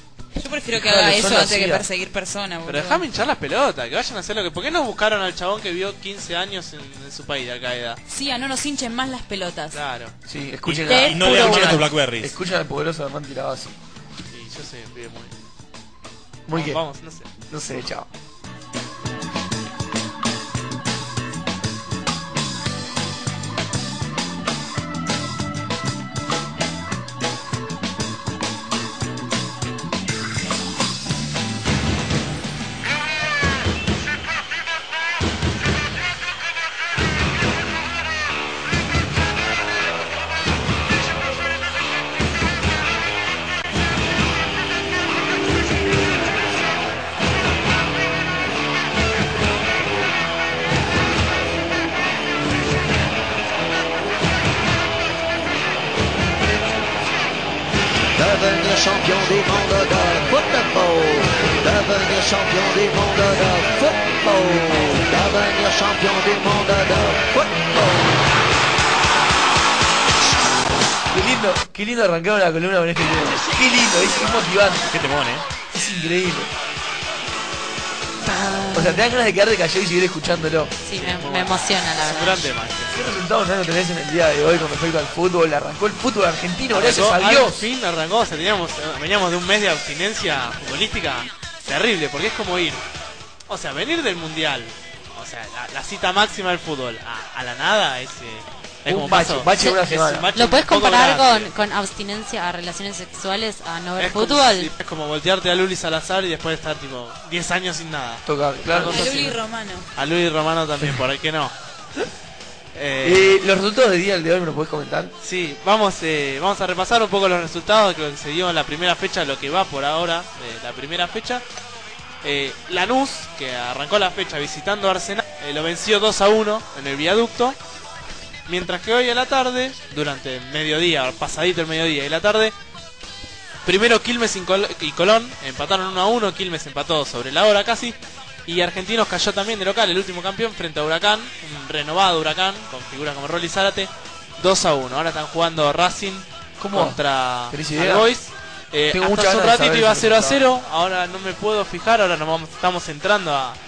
Yo prefiero que Claro, haga son eso antes así, que ah. perseguir personas, Pero boludo. déjame hinchar las pelotas, que vayan a hacer lo que... ¿Por qué no buscaron al chabón que vio 15 años en, en su país de Al-Qaeda? Sí, a no nos hinchen más las pelotas. Claro. Sí, escuchen Y- a- y no le escuchen arman a- los Blackberries. Escuchen al poderoso Hernán Tirabassi. Y yo sé, pibe, muy... Muy Vamos, bien. Vamos, no sé. No sé, chao. Devenu champion du monde de football. Devenu champion du monde de football. Devenu champion du monde de football. Qué lindo, qué lindo arrancaron la columna con este tema. Qué lindo, es es motivante. Qué temón, eh. Es increíble. O sea, te dan ganas de quedarte callado y seguir escuchándolo. Sí, me, me emociona, la verdad. Grande, man. ¿Qué resultados no tenés en el día de hoy con respecto al fútbol? Arrancó el fútbol argentino, gracias Arrancó, a Al Dios. fin arrancó, o sea, teníamos, eh, veníamos de un mes de abstinencia futbolística terrible, porque es como ir, o sea, venir del Mundial, o sea, la, la cita máxima del fútbol, a, a la nada es, eh, es Un como bache, paso- bache de una es un semana. bache ¿Lo puedes un poco comparar grande. con, con abstinencia a relaciones sexuales, a no ver Es como- fútbol? sí, es como voltearte a Luli Salazar y después estar tipo 10 años sin nada. Tocable, claro. Una cosa A Luli así. Romano. A Luli Romano también, por ahí que no. Eh, los resultados del día del de hoy me los podés comentar. Sí, vamos, eh, vamos a repasar un poco los resultados que lo que se dio en la primera fecha, lo que va por ahora de la primera fecha. Eh, Lanús, que arrancó la fecha visitando a Arsenal, eh, lo venció 2 a 1 en el viaducto. Mientras que hoy a la tarde, durante el mediodía, pasadito el mediodía y la tarde, primero Quilmes y Col- y Colón empataron 1 a 1, Quilmes empató sobre la hora casi. Y Argentinos cayó también de local, el último campeón frente a Huracán, un renovado Huracán, con figuras como Rolly Zárate, 2 a 1. Ahora están jugando Racing ¿Cómo? contra ¿Tenés idea? All Boys. Eh, Tengo hasta muchas hace un ganas ratito de saber iba ese 0 a 0, resultado. ahora no me puedo fijar, ahora nos vamos, estamos entrando a,